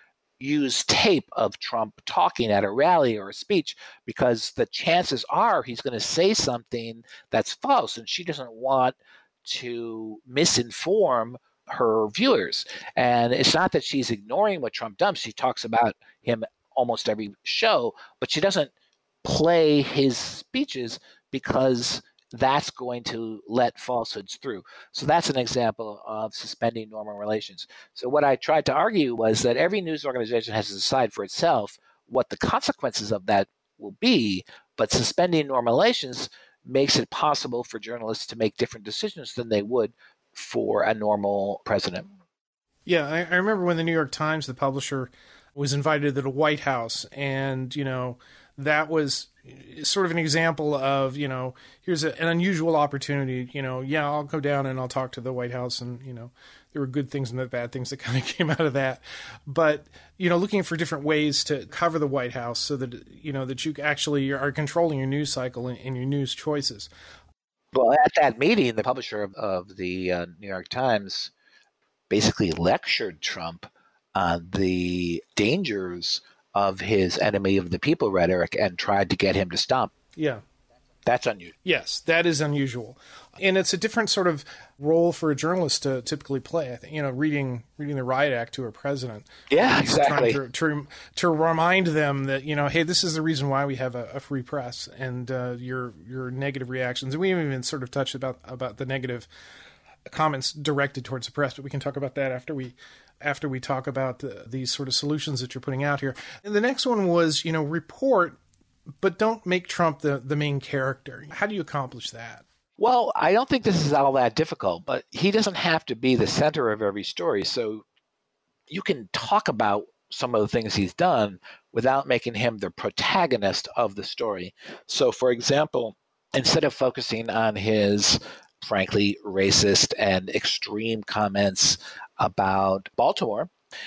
use tape of Trump talking at a rally or a speech because the chances are he's going to say something that's false and she doesn't want to misinform her viewers. And it's not that she's ignoring what Trump does, she talks about him almost every show, but she doesn't play his speeches because that's going to let falsehoods through. So that's an example of suspending normal relations. So what I tried to argue was that every news organization has to decide for itself what the consequences of that will be, but suspending normal relations makes it possible for journalists to make different decisions than they would for a normal president. Yeah, I, I remember when the New York Times, the publisher, was invited to the White House, and you know that was sort of an example of you know here's a, an unusual opportunity you know yeah i'll go down and i'll talk to the white house and you know there were good things and the bad things that kind of came out of that but you know looking for different ways to cover the white house so that you know that you actually are controlling your news cycle and, and your news choices well at that meeting the publisher of, of the uh, new york times basically lectured trump on the dangers of his enemy of the people rhetoric and tried to get him to stop. Yeah. That's unusual. Yes, that is unusual. And it's a different sort of role for a journalist to typically play. I think, you know, reading reading the riot act to a president. Yeah, exactly. To, to, to, remind them that, you know, hey, this is the reason why we have a, a free press and uh, your your negative reactions. And we haven't even sort of touched about about the negative comments directed towards the press, but we can talk about that after we after we talk about the, these sort of solutions that you're putting out here. And the next one was, you know, report, but don't make Trump the, the main character. How do you accomplish that? Well, I don't think this is all that difficult, but he doesn't have to be the center of every story. So you can talk about some of the things he's done without making him the protagonist of the story. So, for example, instead of focusing on his frankly racist and extreme comments about Baltimore,